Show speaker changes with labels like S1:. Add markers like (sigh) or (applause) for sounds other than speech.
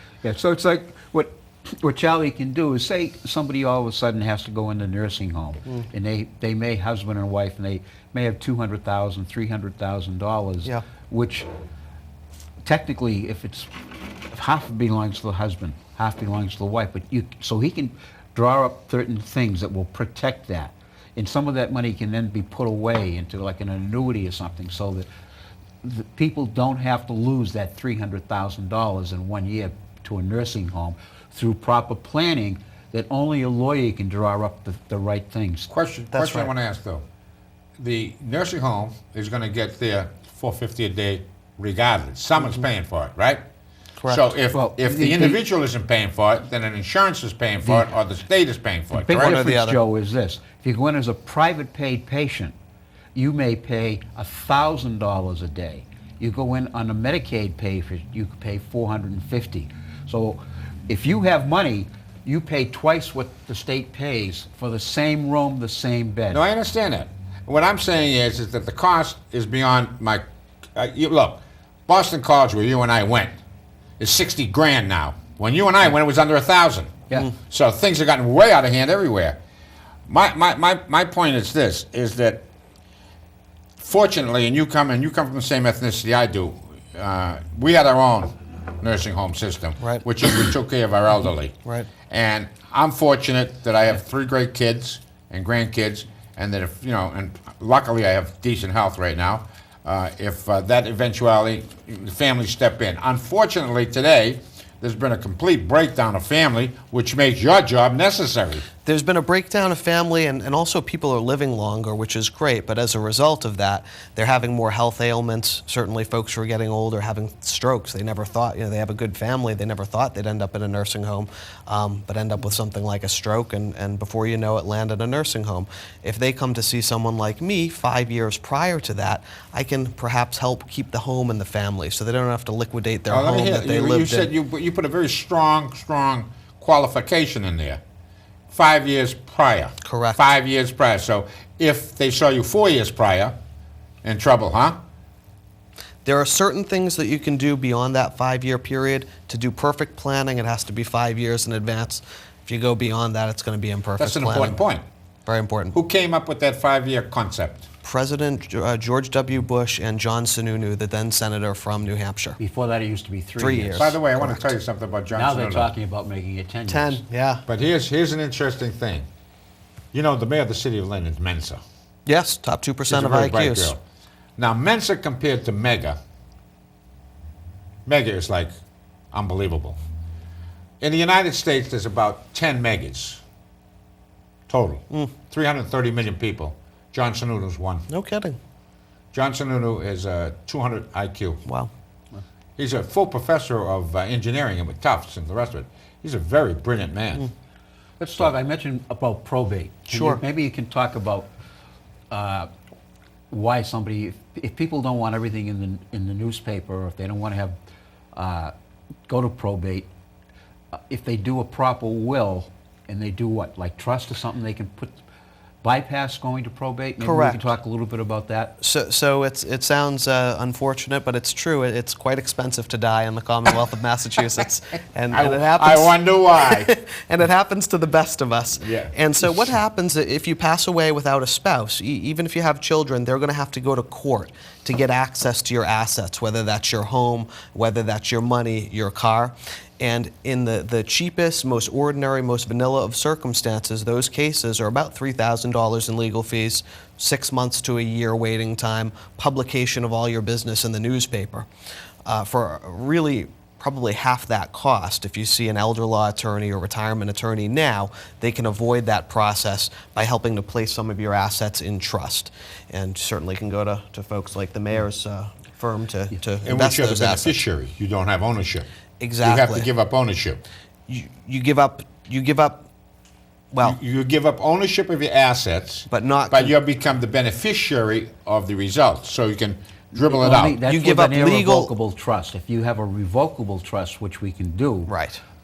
S1: Yeah, so it's like what what Charlie can do is say somebody all of a sudden has to go into nursing home, and they they may husband and wife, and they may have two hundred thousand, three hundred thousand dollars,
S2: Yeah.
S1: which technically, if it's if half belongs to the husband, half belongs to the wife, but you so he can draw up certain things that will protect that, and some of that money can then be put away into like an annuity or something, so that the people don't have to lose that three hundred thousand dollars in one year to a nursing home through proper planning. That only a lawyer can draw up the, the right things.
S3: Question,
S2: That's
S3: question I
S2: right.
S3: want to ask though. The nursing home is going to get their 450 a day regardless. Someone's paying for it, right?
S2: Correct.
S3: So if,
S1: Well,
S3: if
S1: the-
S3: the
S1: the-
S3: individual isn't paying for it, then an insurance is paying for it or the state is paying for it,
S1: Big
S3: correct?
S2: or the
S1: difference,
S2: other.
S1: Joe, is this. If you go in as a private paid patient, you may pay thousand dollars a day. You go in on a Medicaid pay for, you could pay four hundred and fifty. So if you have money, you pay twice what the state pays for the same room, the same bed.
S3: No, I understand that. What I'm saying is, is that the cost is beyond my. Uh, you, look, Boston College, where you and I went, is 60 grand now. When you and I went, it was under a thousand.
S1: Yeah. Mm.
S3: So things have gotten way out of hand everywhere. My, my, my, my point is this: is that fortunately, and you come and you come from the same ethnicity I do. Uh, we had our own nursing home system,
S2: Right.
S3: which is we took care of our elderly.
S2: Right.
S3: And I'm fortunate that I have three great kids and grandkids, and that if you know, and luckily I have decent health right now. Uh, if uh, that eventuality, the family step in. Unfortunately, today there's been a complete breakdown of family, which makes your job necessary.
S2: there's been a breakdown of family and, and also people are living longer which is great but as a result of that they're having more health ailments certainly folks who are getting older having strokes they never thought you know they have a good family they never thought they'd end up in a nursing home um, but end up with something like a stroke and, and before you know it land in a nursing home if they come to see someone like me five years prior to that i can perhaps help keep the home and the family so they don't have to liquidate their
S3: Now, let me
S2: home
S3: hear-
S2: that they
S3: you,
S2: lived
S3: you said
S2: in
S3: you you put a very strong, strong qualification in there. Five years prior.
S2: Correct.
S3: Five years prior. So if they saw you four years prior, in trouble, huh?
S2: There are certain things that you can do beyond that five year period. To do perfect planning, it has to be five years in advance. If you go beyond that, it's going to be imperfect
S3: That's an
S2: planning.
S3: important point.
S2: Very important.
S3: Who came up with that five-year concept?
S2: President uh, George W. Bush and John Sununu, the then senator from New Hampshire.
S1: Before that, it used to be three,
S2: Three years.
S3: By the way, I want to tell you something about John
S1: Now they're
S3: Sununu.
S1: talking about making it ten.
S2: Ten,
S1: years.
S2: yeah.
S3: But here's here's an interesting thing. You know, the mayor of the city of Lyndon's Mensa.
S2: Yes, top 2%
S3: She's a
S2: of
S3: very bright
S2: IQs.
S3: girl. Now, Mensa compared to Mega, Mega is like unbelievable. In the United States, there's about 10 megas total,
S2: Mm.
S3: 330 million people. John Sununu's one.
S2: No kidding.
S3: John Sununu is uh, a 200 IQ.
S2: Wow.
S3: He's a full professor of uh, engineering and with Tufts and the rest of it. He's a very brilliant man.
S2: Mm.
S1: Let's talk. I mentioned about probate. Can you-
S2: Sure.
S1: maybe you can talk about uh, why somebody, if, if people don't want everything in the in the newspaper, or if they don't want to have uh, go to probate, uh, if they do a proper will and they do what, like trust or something, they can put bypass going to probate. Maybe We
S2: Correct.
S1: can talk a little bit about that.
S2: So, so it's, it sounds uh, unfortunate, but it's true. It, it's quite expensive to die in the Commonwealth of
S3: (laughs)
S2: Massachusetts. And,
S3: I,
S2: and it happens.
S3: I
S2: (laughs)
S3: wonder why.
S2: and it happens to the best of us.
S3: Yeah.
S2: And so, what happens i- if you pass away without a spouse? E- even if you have children, they're going to have to go to court to get access to your assets, whether that's your home, whether that's your money, your car. And in the, the cheapest, most ordinary, most vanilla of circumstances, those cases are about $3,000 in legal fees, six months to a year waiting time, publication of all your business in the newspaper. Uh, for really probably half that cost. If you see an elder law attorney or retirement attorney now, they can avoid that process by helping to place some of your assets in trust. And certainly can go to, to folks like the mayor's uh, firm to, to
S3: And we
S2: invest
S3: show the
S2: those assets.
S3: beneficiary. You don't have ownership. You have
S2: Exactly.
S3: to give up ownership.
S2: You, you give up, you give up, well,
S3: You give up ownership of your assets,
S2: Oh. But not-
S3: But you become the beneficiary of the results, so you can dribble it
S1: Only-
S3: out.
S1: that's
S2: You give
S1: with
S2: up
S1: an
S2: legal-
S1: irrevocable trust. If you have a revocable trust, which we can do,
S2: Right.